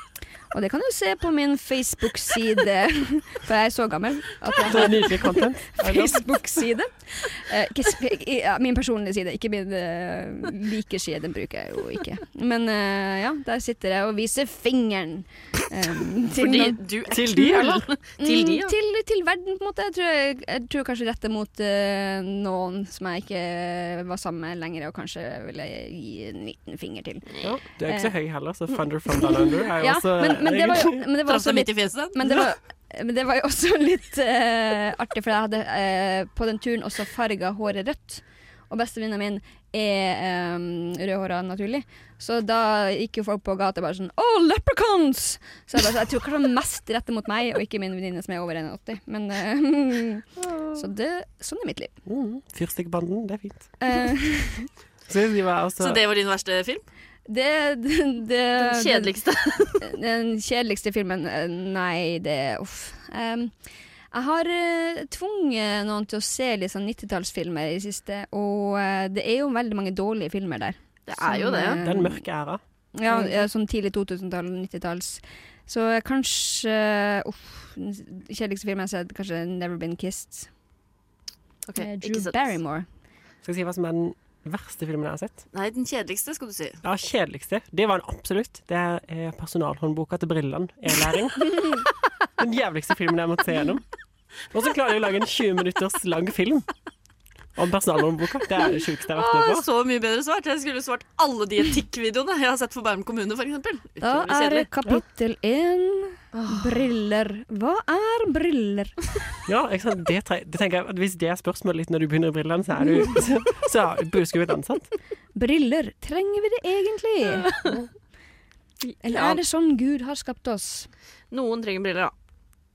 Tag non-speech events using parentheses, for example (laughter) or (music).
Og det kan du se på min Facebook-side, (laughs) for jeg er så gammel at jeg Det er nydelig (laughs) content. I love it. Facebook-side. Eh, ikke sp- i- ja, min personlige side, ikke min uh, likerside. Den bruker jeg jo ikke. Men eh, ja, der sitter jeg og viser fingeren. (laughs) eh, til Fordi noen- du er Til de, kul. eller? Til de, Mm, ja. til, til verden, på en måte. Jeg tror, jeg, jeg tror kanskje rette mot eh, noen som jeg ikke eh, var sammen med lenger, og kanskje ville gi en liten finger til. Ja, du er ikke så høy heller, så Thunder from Down Under er jo Eh. (laughs) Ja, også men, men det var jo men det var Traff også deg litt midt i fjeset? Men det var, men det var jo også (laughs) litt eh, artig, for jeg hadde eh, på den turen også farga håret rødt. Og bestevenninna min er um, rødhåra naturlig, så da gikk jo folk på gata bare sånn Oh, leprechauns! Så jeg, bare, så jeg tror kanskje det var mest rette mot meg, og ikke min venninne som er over 1,80. Men eh, (laughs) Så det, sånn er mitt liv. Mm, Fyrstikkbanden, det er fint. Eh, (laughs) Så jeg altså- skriver også Så det var din verste film? Det, (laughs) det, det Den kjedeligste? Den, den kjedeligste filmen eh, Nei, det Uff. Em, jeg har eh, tvunget noen til å se litt sånn 90-tallsfilmer i det siste, og eh, det er jo veldig mange dårlige filmer der. Det er jo det. Som, ja. eh, Den mørke æra. Ja, ja sånn tidlig 2000-tall, 90-talls. Så eh, kanskje Uff. den Kjedeligste film jeg har sett, kanskje 'Never Been Kissed'. Ok, med ikke eh, Drew sett. Barrymore. Skal jeg si hva som er den verste filmen jeg har sett? Nei, den kjedeligste, skal du si. Ja, kjedeligste. Det var den absolutt. Det er eh, personalhåndboka til Brilland. (laughs) E-læring. Den jævligste filmen jeg måtte se gjennom. Og så klarer de å lage en 20 minutters lang film om personalhåndboka. Det er det sjukeste jeg har vært Åh, med på. så mye bedre svart. Jeg skulle svart alle de etikkvideoene jeg har sett for Bærum kommune, f.eks. Da er det kapittel én briller. Hva er briller? Ja, ikke sant? Det, tre- det tenker jeg at Hvis det er spørsmålet litt når du begynner i Brilland, så er du så, så er- burde du vært ansatt. Briller, trenger vi det egentlig? (laughs) Eller Ja. er det sånn Gud har skapt oss? Noen trenger briller, da.